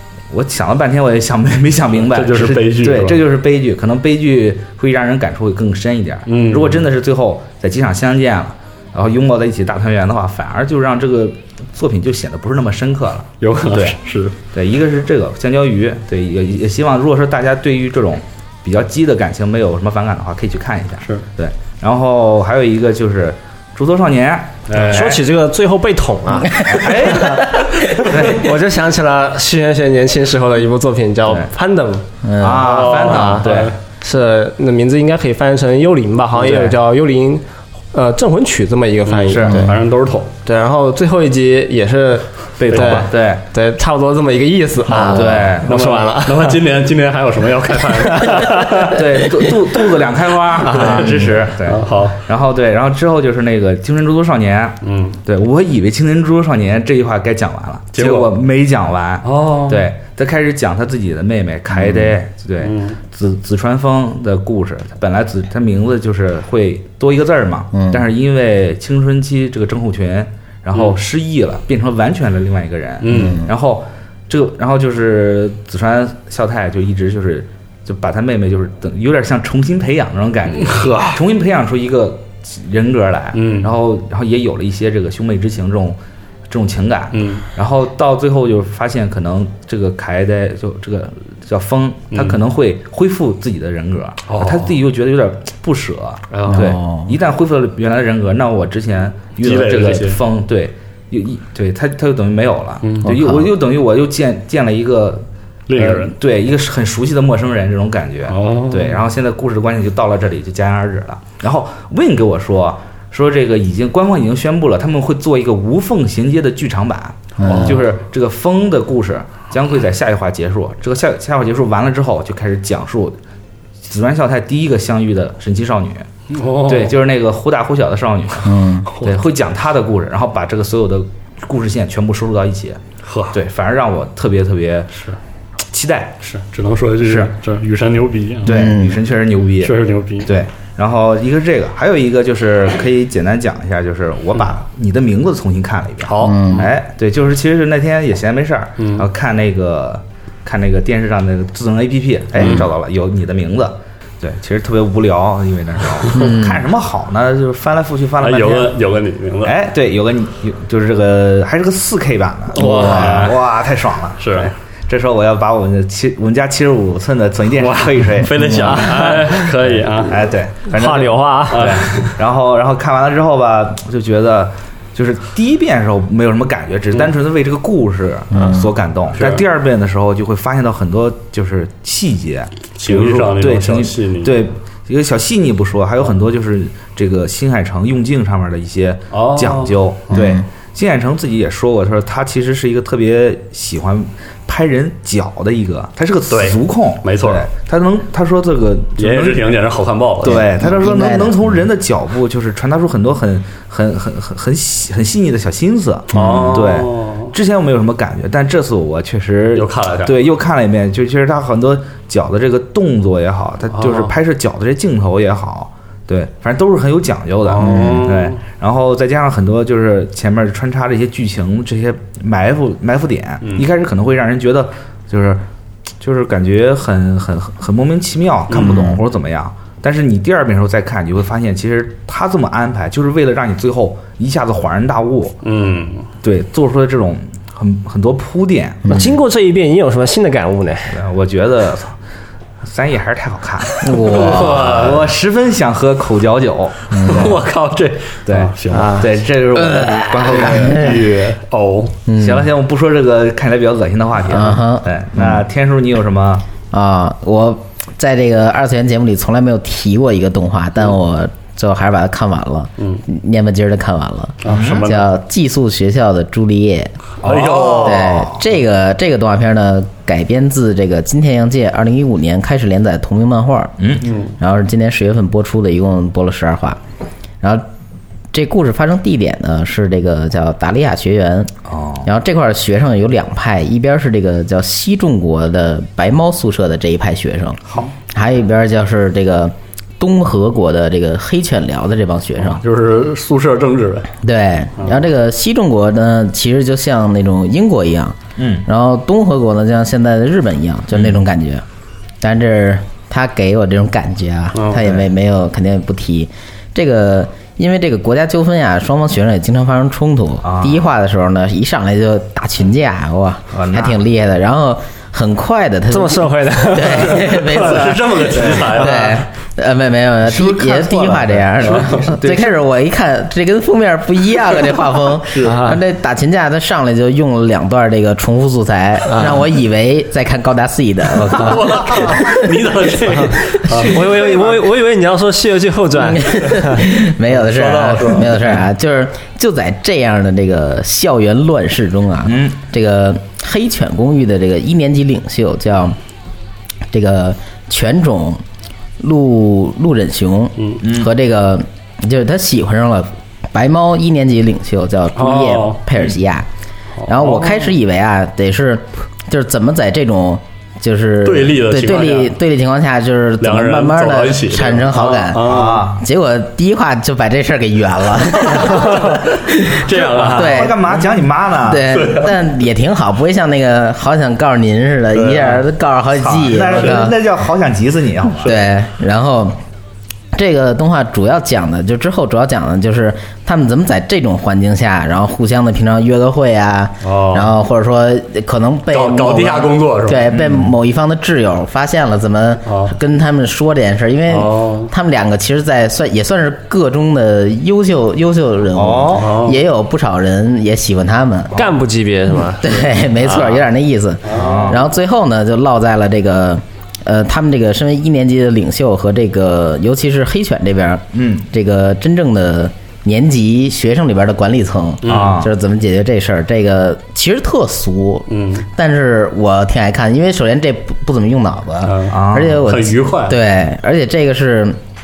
我想了半天，我也想没 没想明白，这就是只悲剧是对吧，这就是悲剧。可能悲剧会让人感触会更深一点。嗯如果真的是最后在机场相见了，然后拥抱在一起大团圆的话，反而就让这个作品就显得不是那么深刻了。有可能对是对，一个是这个香蕉鱼，对，也也希望如果说大家对于这种比较激的感情没有什么反感的话，可以去看一下。是对，然后还有一个就是《诸多少年》哎说起这个最后被捅啊，哎 我就想起了徐元玄年轻时候的一部作品叫《对 Pandem》嗯啊，翻啊腾，对，是那名字应该可以翻译成幽灵吧，好像也有对叫幽灵。呃，镇魂曲这么一个翻译，是反正都是捅，对，然后最后一集也是被动对对对，差不多这么一个意思啊。对我说完了。那么今年今年还有什么要开发 的？对，肚肚肚子两开花，啊支持对。啊好，然后对，然后之后就是那个《青春猪猪少年》，嗯，对我以为《青春猪猪少年》这句话该讲完了，结结果果没讲完。哦对，他开始讲他自己的妹妹凯德，对嗯子子川风的故事。本来子他名字就是会多一个字儿嘛，嗯但是因为青春期这个症候群，然后失忆了，变成完全的另外一个人。嗯，然后这个，然后就是子川孝太就一直就是就把他妹妹就是等有点像重新培养那种感觉，重新培养出一个人格来，嗯然后然后也有了一些这个兄妹之情这种这种情感，嗯，然后到最后就发现可能这个凯的就这个叫风，他可能会恢复自己的人格，嗯啊哦他自己又觉得有点不舍，哦对，一旦恢复了原来的人格，那我之前遇积到累这的个这些风，对。又一对他，他就等于没有了，嗯对，又我又等于我又见见了一个另一个呃人对一个很熟悉的陌生人这种感觉，哦对，然后现在故事的关系就到了这里，就戛然而止了。然后 Win 给我说说这个已经官方已经宣布了，他们会做一个无缝衔接的剧场版，哦就是这个风的故事将会在下一话结束。这个下下一话结束完了之后，就开始讲述紫川孝太第一个相遇的神奇少女，哦对，就是那个忽大忽小的少女， 嗯，对，会讲她的故事，然后把这个所有的故事线全部收入到一起，呵，对，反而让我特别特别是期待。是，只能说就是是这雨神牛逼，啊，对，女神确实牛逼，确实牛逼，对，然后一个是这个，还有一个就是可以简单讲一下，就是我把你的名字重新看了一遍。好哎，对，就是其实是那天也闲没事儿，嗯然后看那个看那个电视上那个自动 APP，哎，嗯找到了有你的名字。对，其实特别无聊，因为那时候 看什么好呢？就是翻来覆去翻了嗯哎半有天个。有个你名字，哎，对，有个你有就是这个还是个四 K 版的，哇哎哇，太爽了！是哎这时候我要把我们的七我们家七十五寸的索尼电视吹一吹，嗯非得想，哎，可以 啊，哎，对，反正话里有话啊，对，然后然后看完了之后吧，就觉得就是第一遍的时候没有什么感觉，只嗯是单纯的为这个故事所感动。但第二遍的时候，就会发现到很多就是细节，情绪上那种对小情绪细腻对。一个小细腻不说，还有很多就是这个新海诚用镜上面的一些哦讲究。对，新海诚自己也说过，他说他其实是一个特别喜欢拍人脚的一个，他是个对足控，没错对，他能他说这个就爷爷能之庭简直好看爆了，对，他就说应该能的能从人的脚步，就是传达出很多很很很很很细很细腻的小心思。嗯哦对，之前我没有什么感觉，但这次我确实又看了一下对，又看了一遍，就其实他很多脚的这个动作也好，他就是哦拍摄脚的这镜头也好。对，反正都是很有讲究的，哦对，然后再加上很多就是前面穿插这些剧情、这些埋伏埋伏点，嗯一开始可能会让人觉得就是就是感觉很很很很莫名其妙，嗯看不懂、或者怎么样。但是你第二遍的时候再看，你就会发现，其实他这么安排，就是为了让你最后一下子恍然大悟，嗯，对，做出了这种很很多铺垫。那经过这一遍，你有什么新的感悟呢？呃我觉得操三叶还是太好看了， 哇，我十分想喝口嚼酒。 我靠，这对，啊行，嗯啊，对，这就是我的观后感。 与偶行了，行，我不说这个看起来比较恶心的话题嗯了哼。对，那天叔你有什么？啊，我在这个二次元节目里从来没有提过一个动画，嗯但我最后还是把它看完了，嗯，蔫巴唧的看完了，啊什么呢叫《寄宿学校的朱丽叶》。哦哎呦对，这个这个动画片呢，改编自这个金田洋介二零一五年开始连载同名漫画，嗯嗯，然后是今年十月份播出的，一共播了十二话，然后。这故事发生地点呢是这个叫达利亚学园哦然后这块儿学生有两派，一边是这个叫西中国的白猫宿舍的这一派学生，好，还有一边就是这个东和国的这个黑犬寮的这帮学生，就是宿舍政治呗，对，嗯然后这个西中国呢，其实就像那种英国一样，嗯，然后东和国呢，就像现在的日本一样，就是那种感觉。但是他给我这种感觉啊，哦他也没没有，肯定也不提这个，因为这个国家纠纷呀，双方学生也经常发生冲突。啊第一话的时候呢，一上来就打群架，哇啊，还那挺厉害的。然后很快的，他 就这么社会的， 对，没错，是这么个题材啊对，呃，没没有，没有第是不是一也看是第一错了话这样是吧？ 最开始我一看，这跟封面不一样啊，这画 风。是啊，那打群架他上来就用了两段这个重复素材，让我以为在看高达 C 的。我靠！啊 我靠，你怎么这个？啊我以为我以为我以为你要说《西游记后传》嗯 没有的事儿啊，没有的事儿啊，就是就在这样的这个校园乱世中啊，嗯，这个黑犬公寓的这个一年级领袖叫这个犬种陆陆忍雄，嗯嗯，和这个就是他喜欢上了白猫一年级领袖叫朱叶哦嗯佩尔西亚，然后我开始以为啊，得是就是怎么在这种。就是对立的对情对况立下对立情况下，就是怎两么个人慢慢走到的一起产生好感啊，结果第一话就把这事儿给圆了，这样啊， 对 他干嘛讲你妈呢？，对，但也挺好，不会像那个好想告诉您似的，一下儿都告诉好几季。那我靠那叫好想急死你，好吗？对，然后这个动画主要讲的，就之后主要讲的就是他们怎么在这种环境下，然后互相的平常约个会啊，哦然后或者说可能被搞搞某个地下工作是吧对，被某一方的挚友发现了，怎么哦跟他们说这件事儿？因为哦他们两个其实在，算也算是各中的优秀优秀人物，哦也有不少人也喜欢他们。干部级别是吗？对， 没错，有点那意思。然后最后呢，就落在了这个，呃，他们这个身为一年级的领袖和这个，尤其是黑犬这边，嗯，这个真正的年级学生里边的管理层啊就是怎么解决这事儿。这个其实特俗，嗯，但是我挺爱看，因为首先这不不怎么用脑子，嗯啊而且我很愉快对，而且这个是。